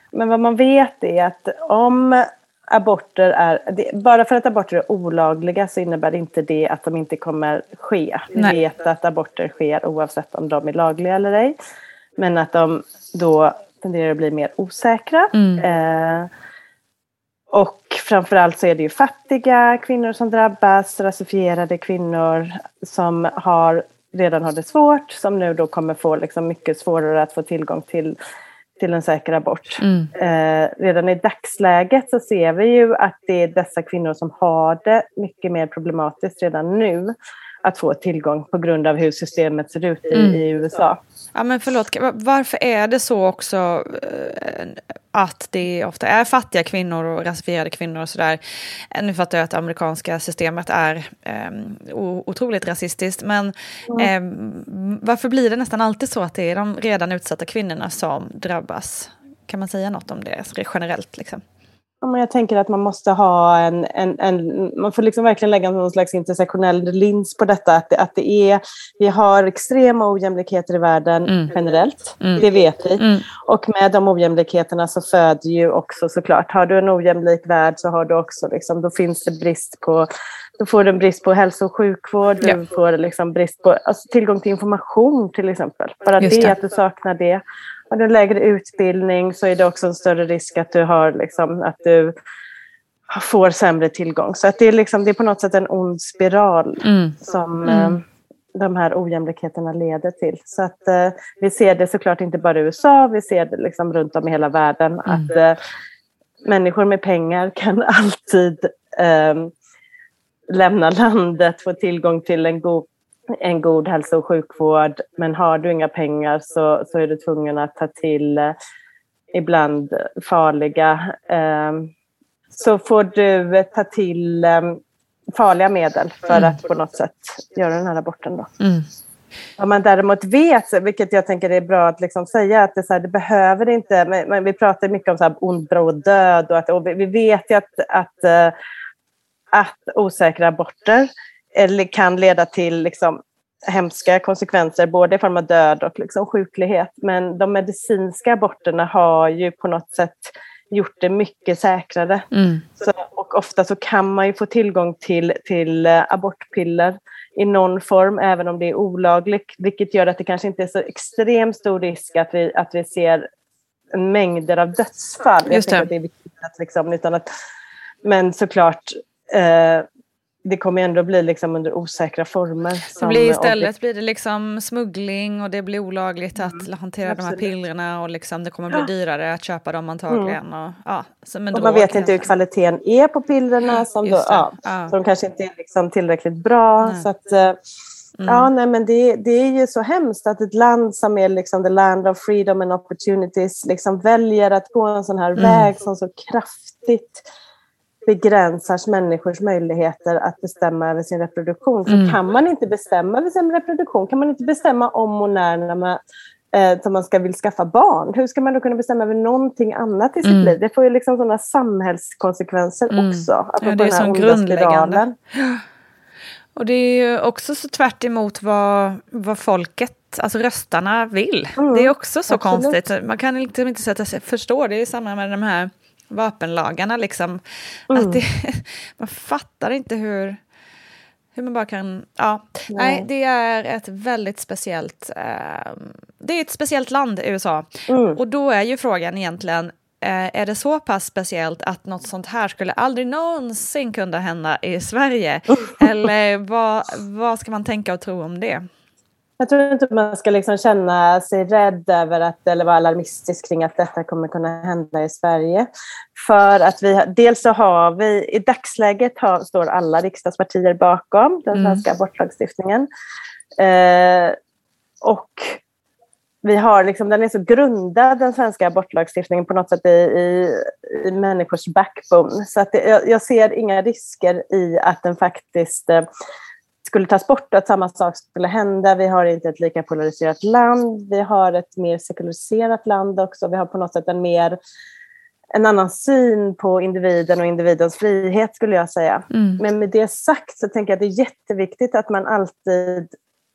Men vad man vet är att om aborter är, bara för att aborter är olagliga så innebär inte det att de inte kommer ske. Vi vet att aborter sker oavsett om de är lagliga eller ej. Men att de då tenderar att bli mer osäkra. Mm. Eh, och framförallt så är det ju fattiga kvinnor som drabbas, rasifierade kvinnor som har, redan har det svårt, som nu då kommer få liksom mycket svårare att få tillgång till, till en säker abort. Mm. Eh, redan i dagsläget så ser vi ju att det är dessa kvinnor som har det mycket mer problematiskt redan nu att få tillgång på grund av hur systemet ser ut i, mm. i USA. Ja men förlåt, varför är det så också eh, att det ofta är fattiga kvinnor och rasifierade kvinnor och sådär. Nu fattar jag att det amerikanska systemet är um, otroligt rasistiskt, men mm. um, varför blir det nästan alltid så att det är de redan utsatta kvinnorna som drabbas? Kan man säga något om det generellt? Liksom? Jag tänker att man måste ha en, en, en man får liksom verkligen lägga någon slags intersektionell lins på detta. Att det, att det är, vi har extrema ojämlikheter i världen mm. generellt, mm. det vet vi. Mm. Och med de ojämlikheterna så föder ju också såklart, har du en ojämlik värld så har du också, liksom, då finns det brist på då får du en brist på hälso och sjukvård, ja. du får liksom brist på alltså, tillgång till information till exempel. Bara det, det, att du saknar det. Har du lägre utbildning så är det också en större risk att du har liksom, att du får sämre tillgång. Så att det, är liksom, det är på något sätt en ond spiral mm. som mm. Eh, de här ojämlikheterna leder till. Så att eh, vi ser det såklart inte bara i USA, vi ser det liksom runt om i hela världen mm. att eh, människor med pengar kan alltid eh, lämna landet, få tillgång till en god en god hälso och sjukvård. Men har du inga pengar så, så är du tvungen att ta till eh, ibland farliga... Eh, så får du ta till eh, farliga medel för mm. att på något sätt göra den här aborten. Då. Mm. Om man däremot vet, vilket jag tänker är bra att liksom säga, att det, så här, det behöver inte... Men, vi pratar mycket om så här, ond, bråd död och, att, och vi, vet ju att, att, eh, att osäkra aborter eller kan leda till liksom, hemska konsekvenser, både i form av död och liksom, sjuklighet. Men de medicinska aborterna har ju på något sätt gjort det mycket säkrare. Mm. Så, och ofta så kan man ju få tillgång till, till uh, abortpiller i någon form, även om det är olagligt, vilket gör att det kanske inte är så extremt stor risk att vi, att vi ser mängder av dödsfall. Just det. Jag att det är viktigt att liksom, utan att, men såklart, eh, det kommer ändå bli liksom under osäkra former. Det blir istället blir det liksom smuggling och det blir olagligt att mm, hantera absolut. de här pillerna och liksom det kommer bli dyrare att köpa dem antagligen. Mm. Och, ja, men och man vet inte hur kvaliteten är på pillerna. Som då, ja, ja. Så de kanske inte är liksom tillräckligt bra. Nej. Så att, eh, Mm. Ja, nej, men det, det är ju så hemskt att ett land som är liksom the land of freedom and opportunities liksom väljer att gå en sån här mm. väg som så kraftigt begränsar människors möjligheter att bestämma över sin reproduktion. För mm. kan man inte bestämma över sin reproduktion, kan man inte bestämma om och när, när man, eh, man ska vill skaffa barn, hur ska man då kunna bestämma över någonting annat i sitt mm. liv? Det får ju liksom sådana samhällskonsekvenser mm. också. Ja, det är så grundläggande. Och det är ju också så tvärt emot vad, vad folket, alltså röstarna vill. Mm, det är också så absolut. konstigt. Man kan liksom inte sätta sig, förstå, det är samma med de här vapenlagarna liksom. Mm. Att det, man fattar inte hur, hur man bara kan... Ja, nej. nej det är ett väldigt speciellt... Eh, det är ett speciellt land, USA. Mm. Och då är ju frågan egentligen, eh, är det så pass speciellt att något sånt här skulle aldrig någonsin kunna hända i Sverige? Eller vad, vad ska man tänka och tro om det? Jag tror inte man ska liksom känna sig rädd över att, eller vara alarmistisk kring att detta kommer kunna hända i Sverige. För att vi, dels så har vi, i dagsläget har, står alla riksdagspartier bakom den mm. svenska mm. abortlagstiftningen. Eh, och vi har liksom, den är så grundad, den svenska abortlagstiftningen, på något sätt i, i, i människors backbone. Så att det, jag, jag, ser inga risker i att den faktiskt eh, skulle tas bort, att samma sak skulle hända. Vi har inte ett lika polariserat land, vi har ett mer sekulariserat land också. Vi har på något sätt en mer en annan syn på individen och individens frihet skulle jag säga. Mm. Men med det sagt så tänker jag att det är jätteviktigt att man alltid